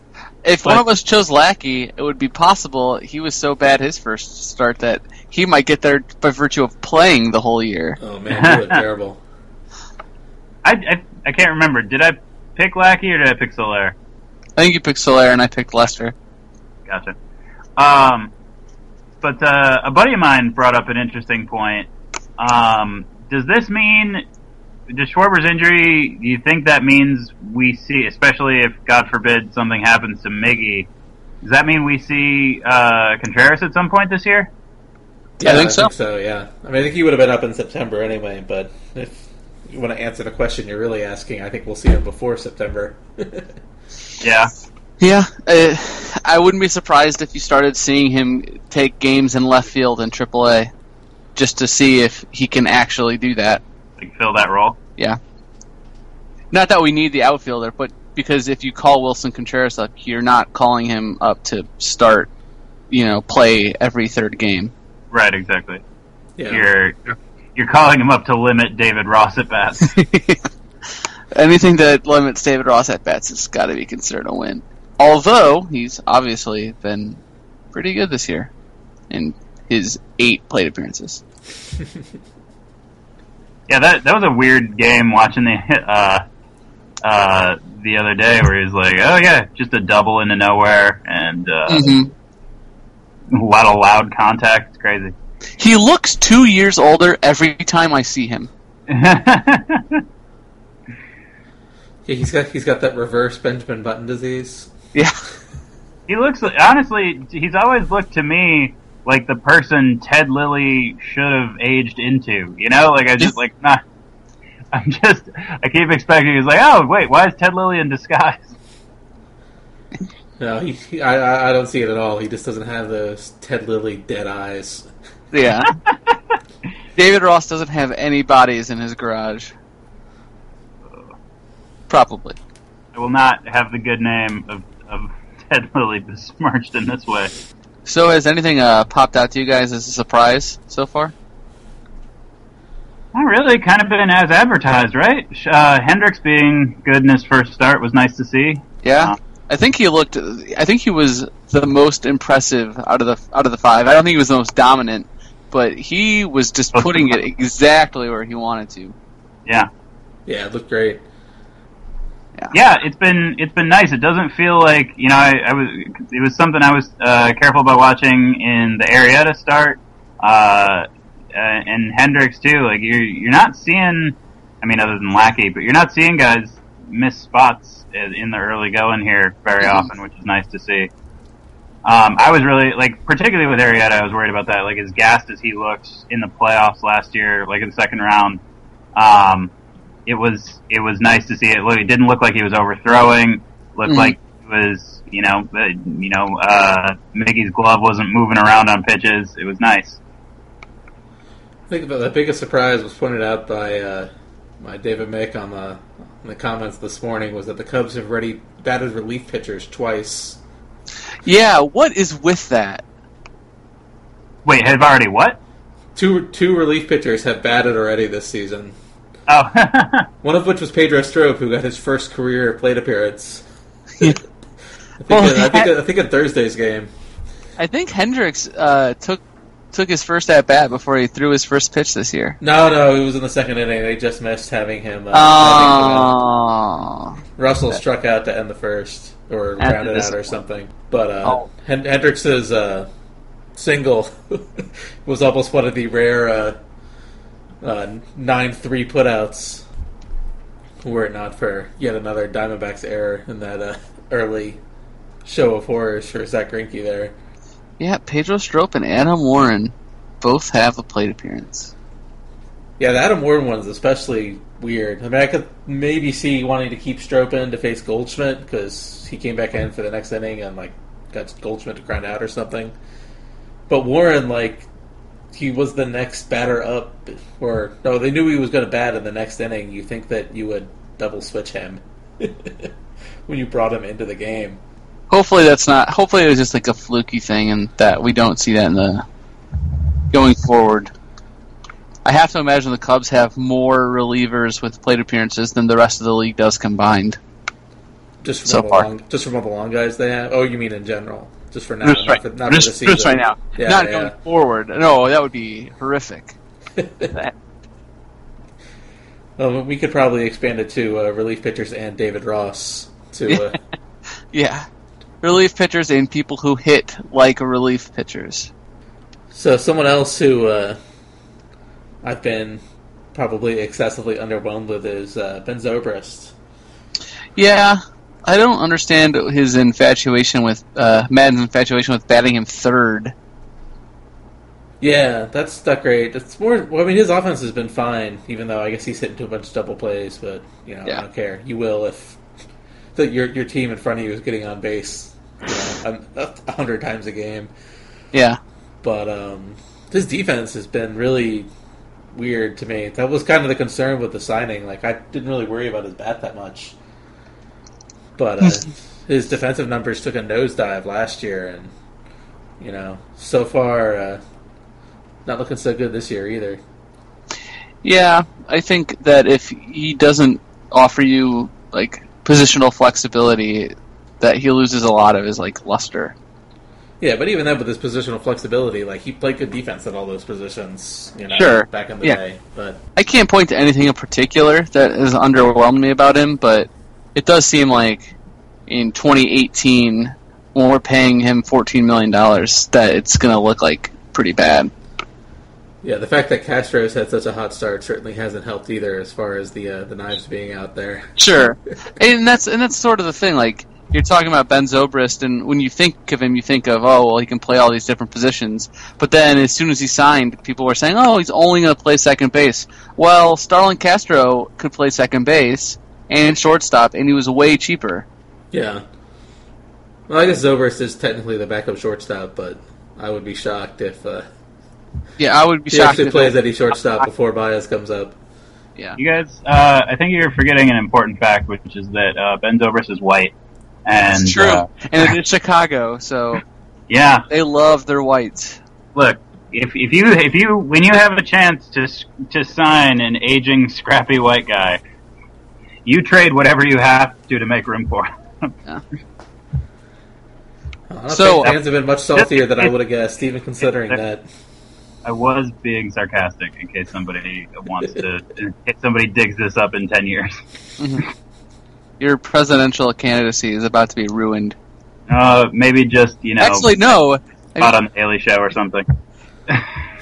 If one of us chose Lackey, it would be possible he was so bad his first start that he might get there by virtue of playing the whole year. oh man, you look terrible. I, I I can't remember. Did I pick Lackey or did I pick Soler? I think you picked Soler and I picked Lester. Gotcha. Um, but uh, a buddy of mine brought up an interesting point. Um, does this mean, does Schwarber's injury, do you think that means we see, especially if, God forbid, something happens to Miggy, does that mean we see uh, Contreras at some point this year? Yeah, I think so. Yeah, I mean, I think he would have been up in September anyway. But if you want to answer the question you're really asking, I think we'll see him before September. Yeah. Yeah, uh, I wouldn't be surprised if you started seeing him take games in left field in AAA, just to see if he can actually do that. Like, fill that role? Yeah. Not that we need the outfielder, but because if you call Willson Contreras up, you're not calling him up to start, you know, play every third game. Right, exactly. yeah. You're, you're calling him up to limit David Ross at bats. Anything that limits David Ross at bats has got to be considered a win. Although he's obviously been pretty good this year in his eight plate appearances. Yeah, that that was a weird game watching the uh, uh, the other day where he was like, "Oh yeah, just a double into nowhere and uh, hmm a lot of loud contact. It's crazy." He looks two years older every time I see him. Yeah, he's got he's got that reverse Benjamin Button disease. Yeah. he looks honestly, he's always looked to me like the person Ted Lilly should have aged into. You know, like I just like not. I'm just. I keep expecting. He's like, oh wait, why is Ted Lilly in disguise? No, he, he- I, I- I don't see it at all. He just doesn't have those Ted Lilly dead eyes. Yeah. David Ross doesn't have any bodies in his garage. Probably. I will not have the good name of, of Ted Lilly besmirched in this way. So, has anything uh, popped out to you guys as a surprise so far? Not really. Kind of been as advertised, right? Uh, Hendricks being good in his first start was nice to see. Yeah, Uh, I think he looked. I think he was the most impressive out of the out of the five. I don't think he was the most dominant, but he was just putting it exactly where he wanted to. Yeah. Yeah, it looked great. Yeah, it's been it's been nice. It doesn't feel like you know I, I was it was something I was uh, careful about watching in the Arrieta start, uh, and Hendricks too. Like you're you're not seeing, I mean, other than Lackey, but you're not seeing guys miss spots in the early going here very Mhm. often, which is nice to see. Um, I was really like, particularly with Arrieta, I was worried about that. Like as gassed as he looked in the playoffs last year, like in the second round. Um, it was it was nice to see it. Look, it didn't look like he was overthrowing. Looked Mhm. like he was, you know, uh, you know, uh, Miggy's glove wasn't moving around on pitches. It was nice. I think the, the biggest surprise was pointed out by uh, by David Mick on the in the comments this morning was that the Cubs have already batted relief pitchers twice. Yeah, what is with that? Wait, have already what? Two two relief pitchers have batted already this season. Oh, One of which was Pedro Strop, who got his first career plate appearance. I think, Well, I, think he I think in Thursday's game. I think Hendricks uh, took took his first at bat before he threw his first pitch this year. No, no, it was in the second inning. They just missed having him. Uh, having him out. Oh, Russell struck out to end the first, or After rounded out, or something. But uh, Oh. Hen- Hendricks's uh, single was almost one of the rare uh, nine three putouts. Were it not for yet another Diamondbacks error in that uh, early show of horrors for Zack Greinke there. yeah, Pedro Strop and Adam Warren both have a plate appearance. Yeah, the Adam Warren one's especially weird. I mean, I could maybe see wanting to keep Strop in to face Goldschmidt because he came back in for the next inning and like got Goldschmidt to ground out or something. But Warren, like, he was the next batter up, or no, they knew he was going to bat in the next inning. You think that you would double switch him when you brought him into the game? Hopefully that's not. Hopefully it was just like a fluky thing, and that we don't see that in the going forward. I have to imagine the Cubs have more relievers with plate appearances than the rest of the league does combined. Just from So the far. long, just from all the long guys they have. Oh, you mean in general? Just for now, Just not right, for, not for just, the season. just right now, Yeah, not yeah. going forward. No, that would be horrific. We could probably expand it to uh, relief pitchers and David Ross to uh, yeah, relief pitchers and people who hit like relief pitchers. so someone else who uh, I've been probably excessively underwhelmed with is uh, Ben Zobrist. Yeah, I don't understand his infatuation with uh, Maddon's infatuation with batting him third. Yeah, that's not great. It's more. Well, I mean, his offense has been fine, even though I guess he's hitting to a bunch of double plays. But you know, Yeah. I don't care. You will if the, your your team in front of you is getting on base, you know, a a hundred times a game. Yeah, but um, his defense has been really weird to me. That was kind of the concern with the signing. Like I didn't really worry about his bat that much, but uh, his defensive numbers took a nosedive last year, and you know, so far uh, not looking so good this year either. yeah. I think that if he doesn't offer you like positional flexibility, that he loses a lot of his like luster. Yeah, but even then, with his positional flexibility, like he played good defense at all those positions. You know, Sure. back in the Yeah. day. But I can't point to anything in particular that has underwhelmed me about him, but it does seem like in 2018, when we're paying him 14 million dollars, that it's going to look like pretty bad. yeah, the fact that Castro's had such a hot start certainly hasn't helped either, as far as the uh, the knives being out there. Sure, and that's and that's sort of the thing. Like you're talking about Ben Zobrist, and when you think of him, you think of, oh, well, he can play all these different positions. But then as soon as he signed, people were saying, oh, he's only going to play second base. Well, Starlin Castro could play second base and shortstop, and he was way cheaper. Yeah. Well, I guess Zobrist is technically the backup shortstop, but I would be shocked if uh, Yeah, I would be he shocked. actually if plays any shortstop before Baez comes up. Yeah. You guys, uh, I think you're forgetting an important fact, which is that uh, Ben Zobrist is white. And It's true. uh, and it's Chicago, so yeah, they love their whites. look, if if you if you when you have a chance to to sign an aging, scrappy white guy, you trade whatever you have to to make room for. him. Honestly, So- fans have been much saltier than I would have guessed, even considering that. I was being sarcastic in case somebody wants to, in case somebody digs this up in ten years. Your presidential candidacy is about to be ruined. Uh, maybe just you know, Actually, no. I mean, on the Daily Show or something.